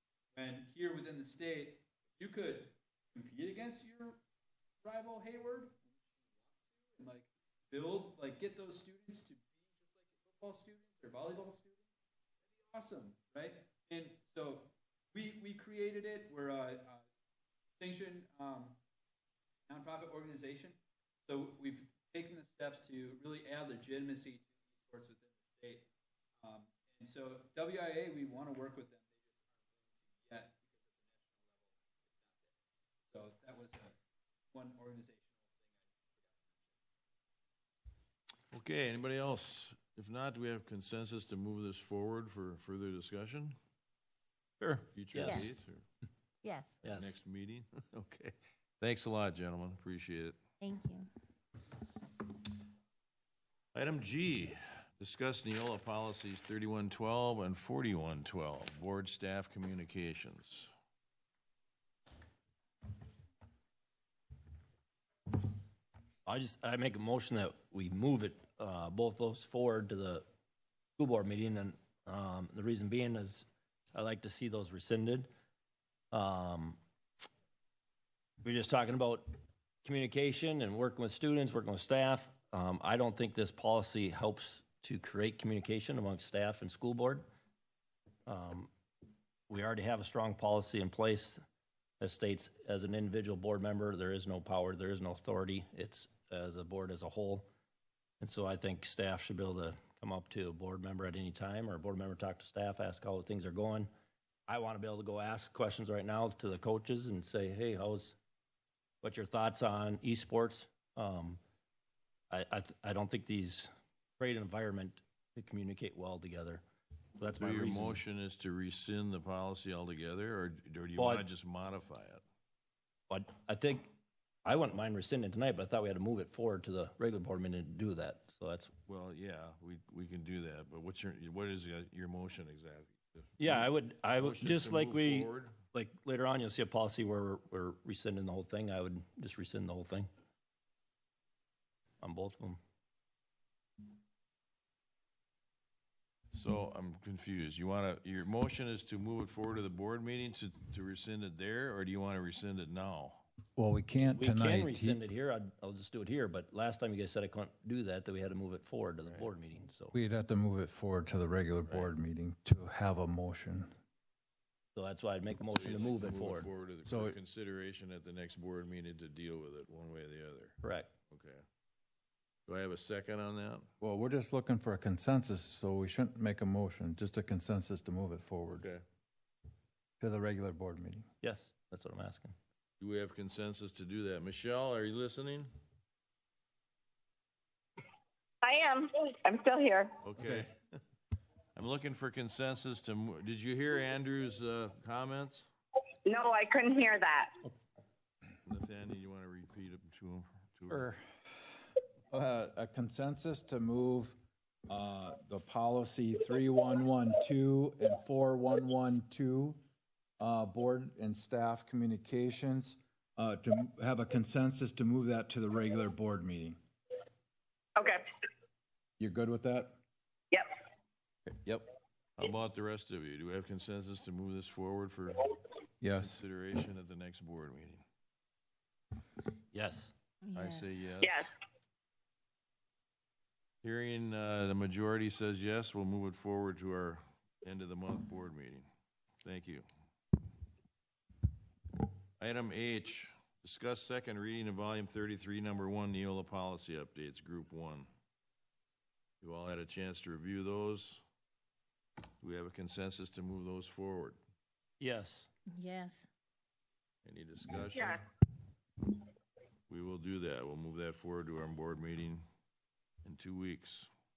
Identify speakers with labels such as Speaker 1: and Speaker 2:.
Speaker 1: And here within the state, you could compete against your rival Hayward, and like build, like get those students to be just like football students or volleyball students. That'd be awesome, right? And so we we created it. We're a, a sanctioned um, nonprofit organization. So we've taken the steps to really add legitimacy to esports within the state. Um, and so WIA, we want to work with them. They just aren't willing to yet because at the national level, it's not there. So that was uh one organizational
Speaker 2: Okay, anybody else? If not, do we have consensus to move this forward for further discussion?
Speaker 3: Sure.
Speaker 2: Future
Speaker 4: Yes.
Speaker 2: dates or
Speaker 4: Yes,
Speaker 3: Yes.
Speaker 2: next meeting? Okay. Thanks a lot, gentlemen. Appreciate it.
Speaker 4: thank you.
Speaker 2: Item G, discuss Neola policies thirty-one twelve and forty-one twelve, board staff communications.
Speaker 3: I just, I make a motion that we move it, uh, both those forward to the school board meeting, and, um, the reason being is I like to see those rescinded. Um, we We're just talking about communication and working with students, working with staff. Um, I don't think this policy helps to create communication amongst staff and school board. Um, We already have a strong policy in place that states as an individual board member, there is no power, there is no authority. It's as a board as a whole. And so I think staff should be able to come up to a board member at any time or a board member talk to staff, ask how things are going. I want to be able to go ask questions right now to the coaches and say, hey, how's, what's your thoughts on esports? Um, I, I, th- I don't think these create an environment to communicate well together. That's
Speaker 2: So
Speaker 3: my
Speaker 2: your
Speaker 3: reason.
Speaker 2: motion is to rescind the policy altogether, or or do you
Speaker 3: Well, I-
Speaker 2: want to just modify it?
Speaker 3: But I think, I wouldn't mind rescinding tonight, but I thought we had to move it forward to the regular board meeting to do that. So that's,
Speaker 2: Well, yeah, we, we can do that, but what's your, what is your- your motion exactly?
Speaker 3: yeah, I would, I would,
Speaker 2: Motion is
Speaker 3: just
Speaker 2: to
Speaker 3: like
Speaker 2: move
Speaker 3: we,
Speaker 2: forward?
Speaker 3: like later on, you'll see a policy where we're- we're rescinding the whole thing. I would just rescind the whole thing. On both of them.
Speaker 2: So I'm confused. You want to, your motion is to move it forward to the board meeting to, to rescind it there, or do you want to rescind it now?
Speaker 5: Well, we can't
Speaker 3: We can
Speaker 5: tonight. He-
Speaker 3: rescind it here. I'd, I'll just do it here, but last time you guys said I couldn't do that, that we had to move it forward to the board meeting, so.
Speaker 5: We'd have to move it forward to the regular board meeting to have a motion.
Speaker 3: So that's why I'd make a motion to move it forward.
Speaker 2: Forward to the-
Speaker 5: So
Speaker 2: for
Speaker 5: it-
Speaker 2: consideration at the next board meeting to deal with it one way or the other.
Speaker 3: Correct.
Speaker 2: Okay. Do I have a second on that?
Speaker 5: Well, we're just looking for a consensus, so we shouldn't make a motion, just a consensus to move it forward
Speaker 2: Okay.
Speaker 5: to the regular board meeting.
Speaker 3: Yes, that's what I'm asking.
Speaker 2: Do we have consensus to do that? Michelle, are you listening?
Speaker 6: I am. I'm still here.
Speaker 2: Okay. I'm looking for consensus to, mo- did you hear Andrew's, uh, comments?
Speaker 6: No, I couldn't hear that.
Speaker 2: Nathaniel, you want to repeat them to him? to her?
Speaker 5: Uh, A consensus to move uh, the policy 3112 and 4112, uh, board and staff communications, uh, to m- have a consensus to move that to the regular board meeting.
Speaker 6: Okay.
Speaker 5: You're good with that?
Speaker 6: Yep.
Speaker 5: Yep.
Speaker 2: How about the rest of you? Do we have consensus to move this forward for
Speaker 5: Yes.
Speaker 2: consideration at the next board meeting?
Speaker 3: Yes.
Speaker 2: I say yes.
Speaker 6: Yes.
Speaker 2: Hearing, uh, the majority says yes, we'll move it forward to our end of the month board meeting. Thank you. Item H, discuss second reading of volume thirty-three, number one, Neola policy updates, group one. You all had a chance to review those. Do we have a consensus to move those forward?
Speaker 3: Yes.
Speaker 4: Yes,
Speaker 2: Any discussion?
Speaker 6: Yes.
Speaker 2: We will do that. We'll move that forward to our board meeting in two weeks.